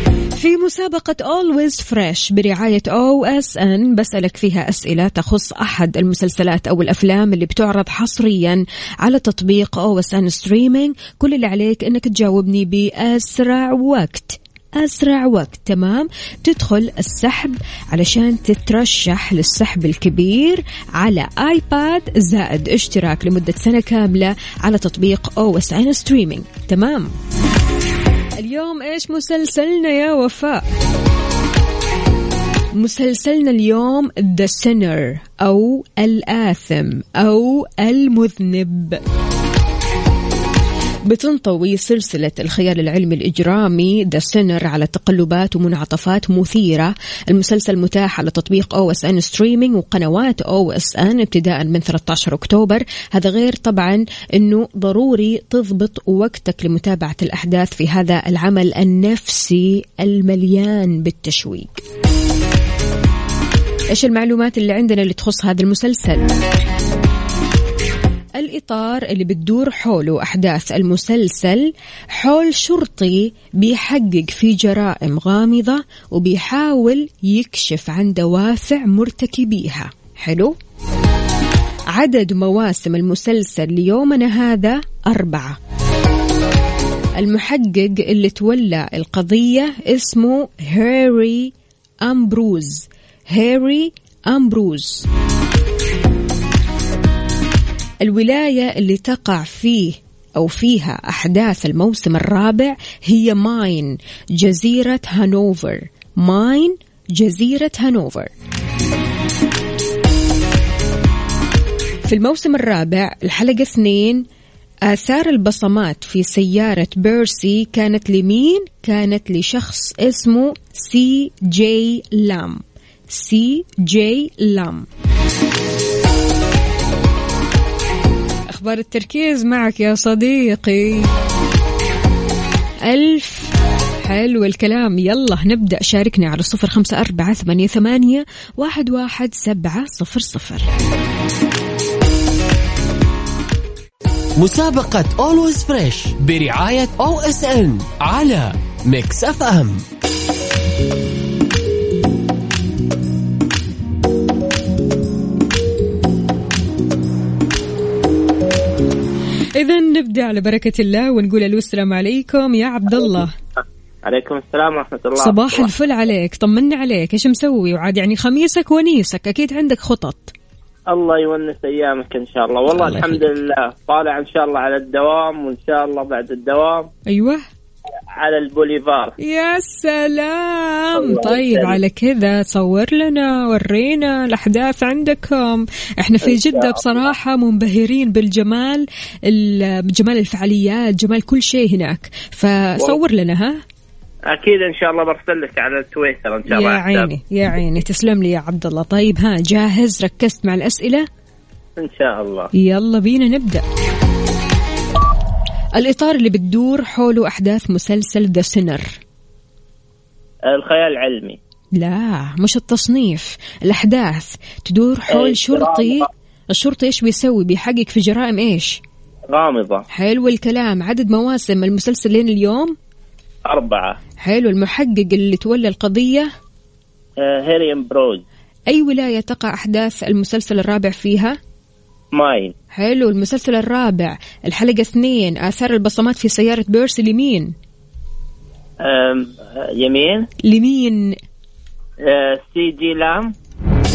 في مسابقة Always Fresh برعاية OSN بسألك فيها أسئلة تخص أحد المسلسلات أو الأفلام اللي بتعرض حصريا على تطبيق OSN Streaming. كل اللي عليك أنك تجاوبني بأسرع وقت. أسرع وقت تمام؟ تدخل السحب علشان تترشح للسحب الكبير على آيباد زائد اشتراك لمدة سنة كاملة على تطبيق أو اس ان ستريمينج تمام؟ اليوم إيش مسلسلنا يا وفاء؟ مسلسلنا اليوم ذا سينر أو الآثم أو المذنب. بتنطوي سلسلة الخيال العلمي الإجرامي ذا سينر على تقلبات ومنعطفات مثيرة. المسلسل متاح على تطبيق أو اس ان ستريمينج وقنوات أو اس ان ابتداء من 13 أكتوبر. هذا غير طبعا إنه ضروري تضبط وقتك لمتابعة الأحداث في هذا العمل النفسي المليان بالتشويق. إيش المعلومات اللي عندنا اللي تخص هذا المسلسل؟ الإطار اللي بتدور حوله أحداث المسلسل حول شرطي بيحقق في جرائم غامضة وبيحاول يكشف عن دوافع مرتكبيها. حلو؟ عدد مواسم المسلسل ليومنا هذا أربعة. المحقق اللي تولى القضية اسمه هاري أمبروز. هاري أمبروز. الولاية اللي تقع فيه أو فيها أحداث الموسم الرابع هي ماين جزيرة هانوفر. ماين جزيرة هانوفر. في الموسم الرابع الحلقة اثنين آثار البصمات في سيارة بيرسي كانت لمين؟ كانت لشخص اسمه سي جي لام. سي جي لام. أخبار التركيز معك يا صديقي. ألف حلو الكلام. يلا نبدأ. شاركني على صفر خمسة أربعة ثمانية, ثمانية واحد, واحد سبعة صفر صفر. مسابقة اولويز فريش برعاية أو اس ان على ميكس اف ام إذا نبدأ على بركة الله ونقول ألو السلام عليكم يا عبد الله. عليكم السلام ورحمة الله. صباح الفل عليك طمنا عليك إيش مسوي؟ وعاد يعني خميسك ونيسك أكيد عندك خطط. الله يونس أيامك إن شاء الله. والله الله الحمد. لله طالع إن شاء الله على الدوام وإن شاء الله بعد الدوام. أيوه. على البوليفار. يا سلام. طيب يسلمك. على كذا صور لنا ورينا الأحداث عندكم. إحنا في الله. بصراحة منبهرين بالجمال ال- بجمال الفعاليات جمال كل شيء هناك. فصور لنا ها؟ أكيد إن شاء الله برسل لك على تويتر إن شاء الله يا. عيني يا عيني. تسلم لي يا عبد الله. طيب ها جاهز؟ ركزت مع الأسئلة؟ إن شاء الله. يلا بينا نبدأ. الإطار اللي بتدور حوله أحداث مسلسل ذا سينر الخيال العلمي. لا مش التصنيف الأحداث. تدور حول شرطي. الشرطي إيش بيسوي؟ بيحقق في جرائم إيش؟ غامضة حلو الكلام. عدد مواسم المسلسل لين اليوم؟ أربعة. حلو. المحقق اللي تولى القضية؟ آه، هيريان بروز. أي ولاية تقع أحداث المسلسل الرابع فيها؟ ماين حلو المسلسل الرابع. الحلقة اثنين آثار البصمات في سيارة بيرسي لمين؟ يمين. لمين؟ آه، سي جي لام.